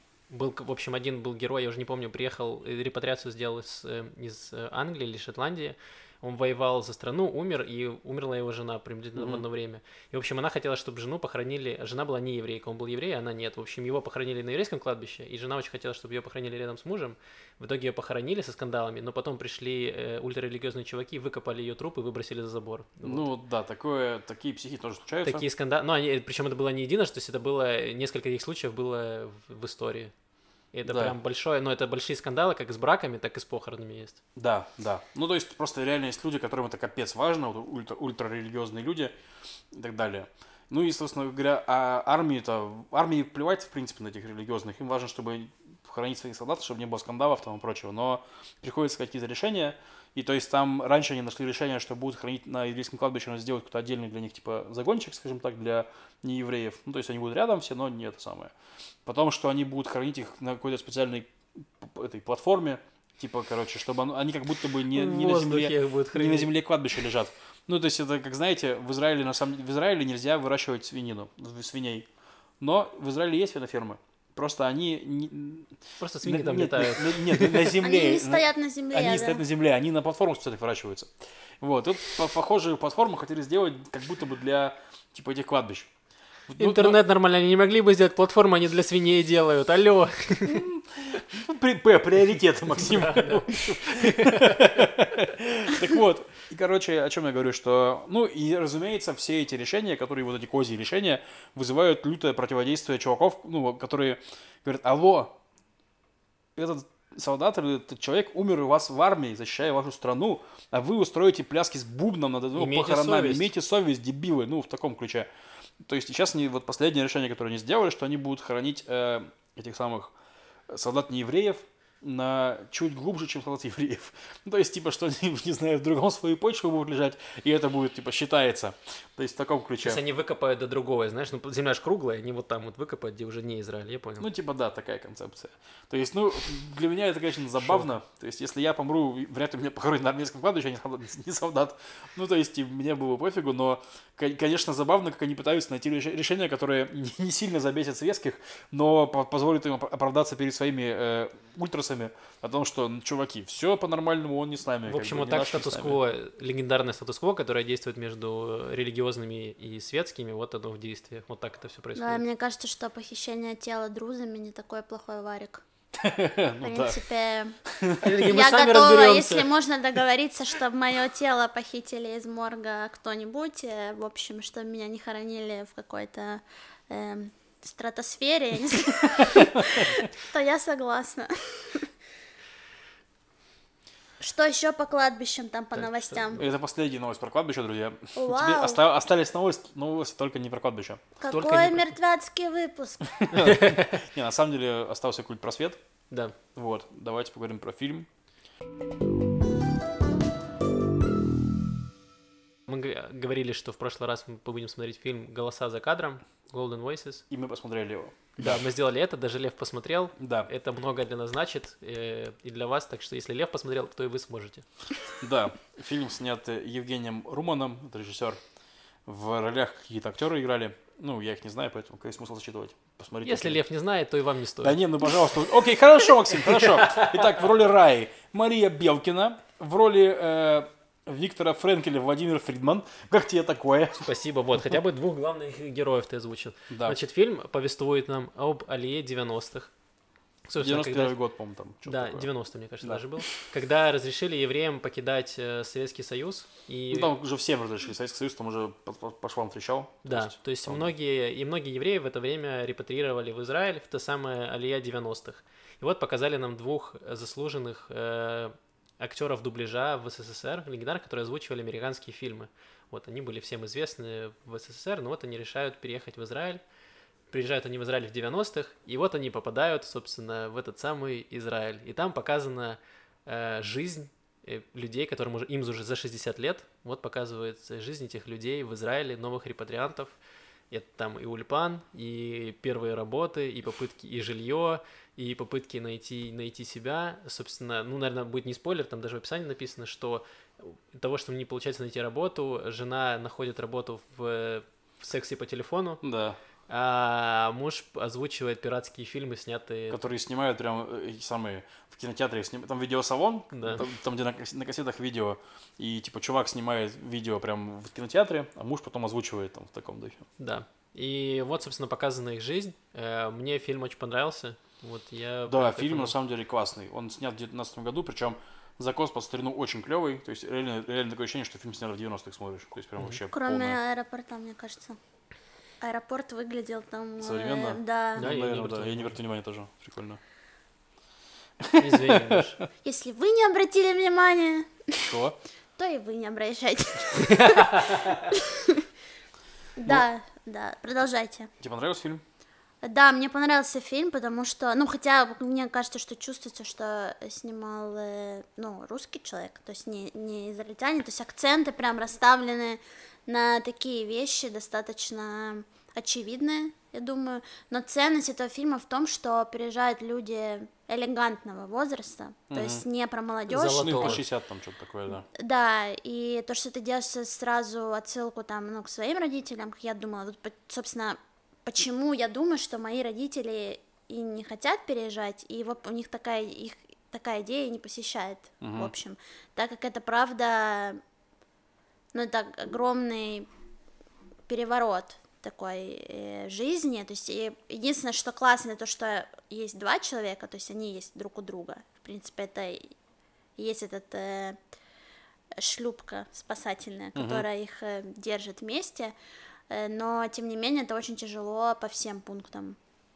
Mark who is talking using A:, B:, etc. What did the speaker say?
A: был, в общем, один был герой, я уже не помню, приехал, э, репатриацию сделал из, э, из э, Англии или Шотландии. Он воевал за страну, умер, и умерла его жена приблизительно в
B: Мгм.
A: одно время. И, в общем, она хотела, чтобы жену похоронили... Жена была не еврейка, он был еврей, а она нет. В общем, его похоронили на еврейском кладбище, и жена очень хотела, чтобы ее похоронили рядом с мужем. В итоге ее похоронили со скандалами, но потом пришли э, ультрарелигиозные чуваки, выкопали ее труп и выбросили за забор. Вот.
B: Ну да, такое, такие психи тоже случаются.
A: Такие скандалы. Ну, они, причем это было не единожды, то есть это было несколько таких случаев было в, в истории. И это
B: Да.
A: прям большое, но это большие скандалы, как с браками, так и с похоронами есть.
B: Да, да. Ну, то есть, просто реально есть люди, которым это капец важно, вот ультра, ультрарелигиозные люди и так далее. Ну и, собственно говоря, а армии-то, армии плевать, в принципе, на этих религиозных. Им важно, чтобы хранить своих солдат, чтобы не было скандалов там и прочего. Но приходится какие-то решения. И то есть там раньше они нашли решение, что будут хранить на еврейском кладбище, но сделать какой-то отдельный для них, типа, загончик, скажем так, для неевреев. Ну, то есть они будут рядом все, но не это самое. Потом, что они будут хранить их на какой-то специальной этой платформе, типа, короче, чтобы оно- они как будто бы не, не на земле, не на земле кладбища лежат. Ну, то есть это, как знаете, в Израиле, на самом в Израиле нельзя выращивать свинину, свиней. Но в Израиле есть свинофермы. Просто они... не-
A: Просто свиньи
B: на-
A: там
B: нет,
A: летают.
B: Нет, нет, на земле.
C: Они не стоят на земле,
B: Они
C: да.
B: стоят на земле, они на платформах специальных выращиваются. Вот, тут по- похожую платформу хотели сделать как будто бы для, типа, этих кладбищ. Ну, ну,
A: Интернет нормально, они не могли бы сделать платформу, они для свиней делают. Алло.
B: Ну, при- П, приоритеты, Максим. Так вот, и, короче, о чем я говорю, что, ну, и, разумеется, все эти решения, которые, вот эти козьи решения, вызывают лютое противодействие чуваков, ну, которые говорят, алло, этот солдат или этот человек умер у вас в армии, защищая вашу страну, а вы устроите пляски с бубном над его
A: Имейте
B: похоронами.
A: совесть.
B: Имейте совесть, дебилы, ну, в таком ключе. То есть сейчас они, вот последнее решение, которое они сделали, что они будут хоронить э, этих самых солдат неевреев на чуть глубже, чем солдат евреев. Ну, то есть, типа, что они, не знаю, в другом свою почву будут лежать, и это будет, типа, считается. То есть, в таком
A: То
B: ключе.
A: есть они выкопают до другого, знаешь, ну земля же круглая, они вот там вот выкопают, где уже не Израиль, я понял.
B: Ну, типа, да, такая концепция. То есть, ну, для меня это, конечно, забавно. То есть, если я помру, вряд ли меня похоронят на армейском кладбище, а не солдат- не солдат. Ну, то есть, и мне было пофигу, но, кон- конечно, забавно, как они пытаются найти реш- решение, которое не сильно забесит светских, но по- позволит им оп- оправдаться перед своими э, ультрасами о том, что, ну, чуваки, все по-нормальному, он не с нами.
A: В общем,
B: бы,
A: вот так статус-кво, легендарное статус-кво, которое действует между религиозными и светскими, вот оно в действии. Вот так это все
C: Да,
A: происходит.
C: мне кажется, что похищение тела друзами не такой плохой варик. В
B: Ну, да.
C: принципе, я готова, если можно договориться, чтобы мое тело похитили из морга кто-нибудь, э, в общем, чтобы меня не хоронили в какой-то эм, стратосфере, я не знаю, то я согласна. Что еще по кладбищам там, по новостям?
B: Это последняя новость про кладбище, друзья.
C: Вау.
B: Оста- остались новости, новости только не про кладбище.
A: только
C: Какой
A: не про-
C: мертвяцкий выпуск?
B: Не, на самом деле остался культ просвет.
A: Да.
B: Вот, давайте поговорим про фильм.
A: Мы говорили, что в прошлый раз мы будем смотреть фильм «Голоса за кадром», Golden Voices.
B: И мы посмотрели его.
A: Да, мы сделали это, даже Лев посмотрел.
B: Да,
A: Это много для нас значит э, и для вас, так что если Лев посмотрел, то и вы сможете.
B: да. Фильм снят э, Евгением Руманом, это режиссер. В ролях какие-то актеры играли. Ну, я их не знаю, поэтому какой смысл зачитывать? Посмотрите.
A: Если
B: фильм.
A: Лев не знает, то и вам не стоит.
B: Да не, ну пожалуйста. Окей, хорошо, Максим, хорошо. Итак, в роли Раи Мария Белкина, в роли э, Виктора Френкеля Владимир Фридман. Как тебе такое?
A: Спасибо, вот, хотя бы двух главных героев ты озвучил.
B: Да.
A: Значит, фильм повествует нам об Алие 90-х. Собственно,
B: 91
A: когда-
B: год, по-моему, там.
A: Да,
B: такое.
A: 90 мне кажется,
B: Да.
A: даже был. Когда разрешили евреям покидать э, Советский Союз. И...
B: Ну, там уже всем разрешили. Советский Союз там уже по, по- по швам трещал.
A: Да, то есть
B: там-
A: многие, и многие евреи в это время репатрировали в Израиль в то самое Алия 90-х. И вот показали нам двух заслуженных э, актеров дубляжа в СССР, легендарных, которые озвучивали американские фильмы. Вот они были всем известны в СССР, но вот они решают переехать в Израиль. Приезжают они в Израиль в 90-х, и вот они попадают, собственно, в этот самый Израиль. И там показана э, жизнь э, людей, которым уже, им уже за 60 лет. Вот показывается жизнь этих людей в Израиле, новых репатриантов. Это там и ульпан, и первые работы, и попытки, и жилье, и попытки найти, найти себя. Собственно, ну, наверное, будет не спойлер, там даже в описании написано, что того, что не получается найти работу, жена находит работу в, в сексе по телефону,
B: Да.
A: А муж озвучивает пиратские фильмы, снятые...
B: Которые снимают прям э, эти самые в кинотеатре, сним... там видеосалон,
A: Да.
B: там, там, где на, кас- на кассетах видео, и типа чувак снимает видео прям в кинотеатре, а муж потом озвучивает там в таком духе.
A: Да. И вот, собственно, показана их жизнь. Э, Мне фильм очень понравился. Вот я...
B: Да, фильм на самом деле классный. Он снят в 2019 году, причем закос под старину очень клевый. То есть реально, реально такое ощущение, что фильм сняли в 90-х смотришь. То есть прям вообще
C: Кроме
B: полное.
C: аэропорта, мне кажется. Аэропорт выглядел там... э,
B: Современно?
C: да.
A: Да,
B: Ну,
A: я не
B: наверное,
A: обратил
B: да. Я не
A: внимания.
B: обратил внимания тоже. Прикольно.
A: Извини.
C: Если вы не обратили внимания,
B: Что?
C: то и вы не обращайте. Да, да, продолжайте.
B: Тебе понравился фильм?
C: Да, мне понравился фильм, потому что, ну, хотя мне кажется, что чувствуется, что снимал, э, ну, русский человек, то есть не, не израильтянин, то есть акценты прям расставлены на такие вещи достаточно очевидные, я думаю, но ценность этого фильма в том, что приезжают люди элегантного возраста, то есть не про молодежь,
B: Ну,
A: Золотого.
B: по 60 там что-то такое, да.
C: да, и то, что ты делаешь сразу отсылку там, ну, к своим родителям, как я думала, вот, собственно, почему я думаю, что мои родители и не хотят переезжать, и вот у них такая, их такая идея не посещает, в общем, так как это правда, ну, это огромный переворот такой э, жизни, то есть и единственное, что классно, то, что есть два человека, то есть они есть друг у друга, в принципе, это и есть этот э, шлюпка спасательная, которая их э, держит вместе, э, но тем не менее это очень тяжело по всем пунктам,